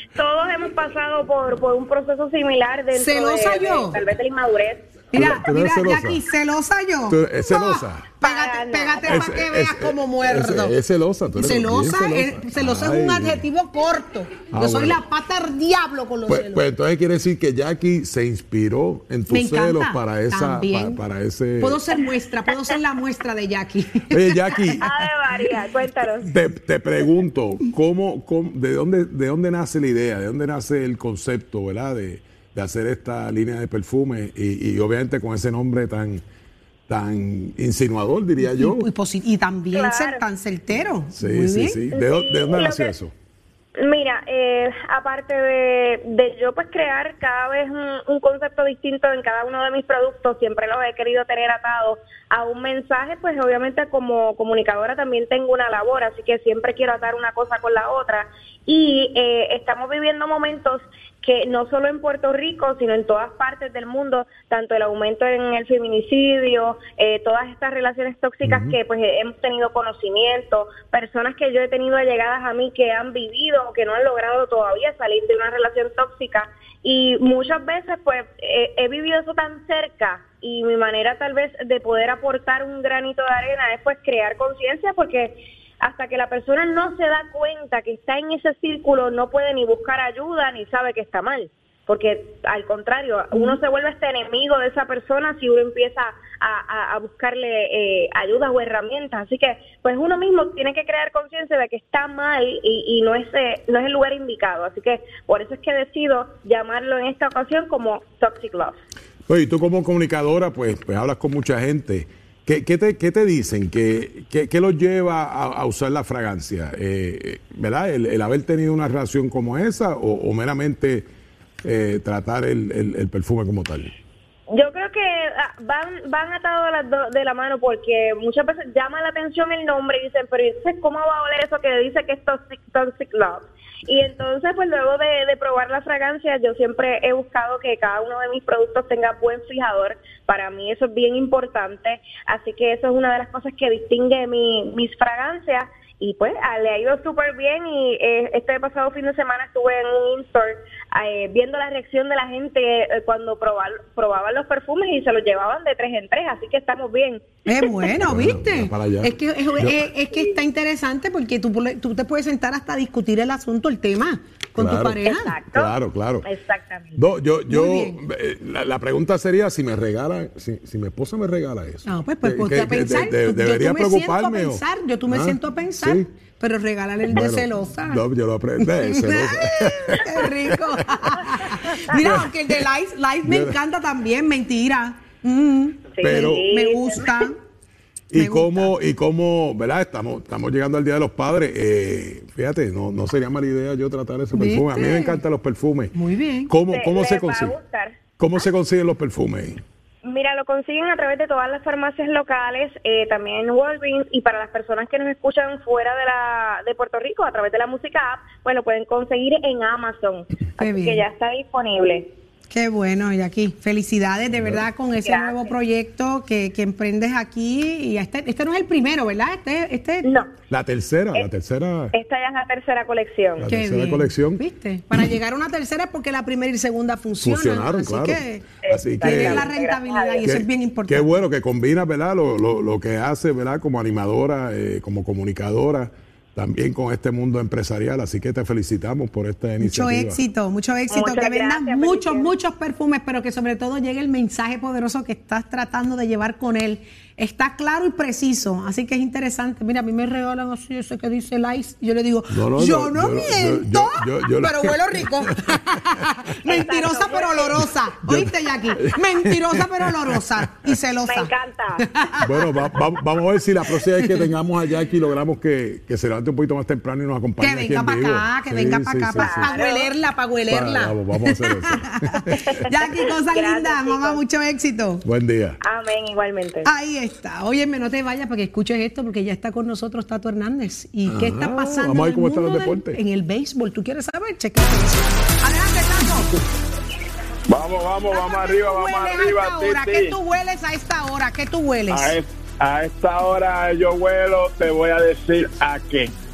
Todos hemos pasado por, por un proceso similar dentro ¿Celosa de, de- yo? tal vez de la inmadurez. Mira, ¿Tú eres mira, celosa? Jackie, celosa yo. ¿Tú eres celosa? Ah, pégate pégate Es- para que es- veas es- cómo muerdo. Es, es celosa, tú eres bien celosa, celosa. es, celosa es un adjetivo corto. Ah, Yo soy bueno. la pata del diablo con los Pues, celos. pues entonces quiere decir que Jackie se inspiró en tus celos para esa, para, para ese. Puedo ser muestra, puedo ser la muestra de Jackie. Oye, Jackie, Ave María, cuéntanos. te, te pregunto, ¿cómo, cómo- de dónde, de dónde nace la idea, de dónde nace el concepto, verdad, de, de hacer esta línea de perfume y, y obviamente con ese nombre tan, tan insinuador, diría yo. Y, posi- y también Claro. ser tan certero. Sí, Muy sí, bien. sí. ¿De, de dónde nació que- eso? Mira, eh, aparte de, de yo pues crear cada vez un, un concepto distinto en cada uno de mis productos, siempre los he querido tener atados a un mensaje, pues obviamente como comunicadora también tengo una labor, así que siempre quiero atar una cosa con la otra. Y eh, estamos viviendo momentos que no solo en Puerto Rico, sino en todas partes del mundo, tanto el aumento en el feminicidio, eh, todas estas relaciones tóxicas que pues hemos tenido conocimiento, personas que yo he tenido allegadas a mí que han vivido o que no han logrado todavía salir de una relación tóxica. Y muchas veces pues eh, he vivido eso tan cerca y mi manera tal vez de poder aportar un granito de arena es pues crear conciencia porque hasta que la persona no se da cuenta que está en ese círculo, no puede ni buscar ayuda ni sabe que está mal. Porque al contrario, uno se vuelve este enemigo de esa persona si uno empieza a, a- a buscarle eh, ayudas o herramientas. Así que, pues uno mismo tiene que crear conciencia de que está mal y, y no, es, eh, no es el lugar indicado. Así que por eso es que decido llamarlo en esta ocasión como Toxic Love. Oye, tú como comunicadora, pues, pues hablas con mucha gente. ¿Qué, qué te, qué te dicen? ¿Qué, qué, los lleva a, usar la fragancia? Eh, ¿Verdad? El, haber tenido una relación como esa o, meramente eh, tratar el- el perfume como tal? Yo creo que ah, van van atados las do- de la mano porque muchas veces llama la atención el nombre y dicen, pero entonces, ¿cómo va a oler eso que dice que es Toxic, toxic Love? Y entonces, pues luego de, de probar la fragancia, yo siempre he buscado que cada uno de mis productos tenga buen fijador. Para mí eso es bien importante. Así que eso es una de las cosas que distingue mi, mis fragancias. Y pues ah, le ha ido súper bien y eh, este pasado fin de semana estuve en un in-store eh, viendo la reacción de la gente eh, cuando probar- probaban los perfumes y se los llevaban de tres en tres, así que estamos bien. Es bueno, ¿viste? para allá. Es que, es, es- es que está interesante porque tú, tú te puedes sentar hasta discutir el asunto, el tema. Con claro, tu pareja. Exacto. Claro, claro. Exactamente. No, yo, yo, eh, la, la pregunta sería si me regala, si, si mi esposa me regala eso. No, pues, pues Que- ponte a pensar. de- Yo- debería yo me siento a preocuparme. o- pensar, yo tú me ¿Ah? siento a pensar, Sí. pero regálale el de Bueno, celosa. No, yo lo aprendí. de. Qué rico. Mira, aunque el de Light, Light me encanta también, mentira. Mm, Pero- me gusta. Y cómo, y cómo, ¿verdad? Estamos, estamos llegando al Día de los Padres. eh, fíjate, no, no sería mala idea yo tratar ese perfume. A mí me encantan los perfumes. Muy bien. ¿Cómo, cómo se consigue? ¿Cómo se consiguen los perfumes? Mira, lo consiguen a través de todas las farmacias locales, eh, también en Walgreens y para las personas que nos escuchan fuera de la de Puerto Rico a través de la música app, pues lo pueden conseguir en Amazon. Así bien. que ya está disponible. Qué bueno, y aquí felicidades de verdad con ese Gracias. nuevo proyecto que, que emprendes aquí. Y este, este no es el primero, ¿verdad? Este, este No, La tercera, la tercera, esta ya es la tercera colección. la Qué tercera bien. colección. ¿Viste? Para llegar a una tercera es porque la primera y segunda funcionan. Funcionaron, así claro. que Así que la rentabilidad y eso es bien importante. Qué bueno que combina, ¿verdad? Lo, lo, lo que hace, ¿verdad? Como animadora, eh, como comunicadora, también con este mundo empresarial. Así que te felicitamos por esta Mucho iniciativa. éxito, mucho éxito. Muchas que vendan gracias, muchos, muchos perfumes, pero que sobre todo llegue el mensaje poderoso que estás tratando de llevar con él. Está claro y preciso, así que es interesante. Mira, a mí me regalan así ese que dice Lice, y yo le digo, No, no, yo yo- no yo- miento, yo- yo- yo- pero huelo rico. Mentirosa pero olorosa. ¿Oíste, Jackie? Mentirosa pero olorosa y celosa. Me encanta. Bueno, va- va- vamos a ver si la próxima vez que tengamos a Jackie logramos que, que se levante un poquito más temprano y nos acompañe. Que aquí venga en para vivo. acá, que Sí, venga sí, para acá, sí, para sí. huelerla, para huelerla. Vamos, vamos a hacer eso. Jackie, cosa Gracias, linda, mamá, mucho éxito. Buen día. Amén, igualmente. Ahí está. Óyeme, no te vayas para que escuches esto, porque ya está con nosotros Tato Hernández. ¿Y qué está Ah, pasando vamos a ver en el cómo están los del- deportes. en el béisbol? ¿Tú quieres saber? Eso. Adelante, Tato. Vamos, vamos, vamos arriba, ¿Qué tú vamos a arriba, esta. ¿Qué tú hueles a esta hora? ¿Qué tú hueles? A, es- a esta hora yo vuelo, te voy a decir a qué.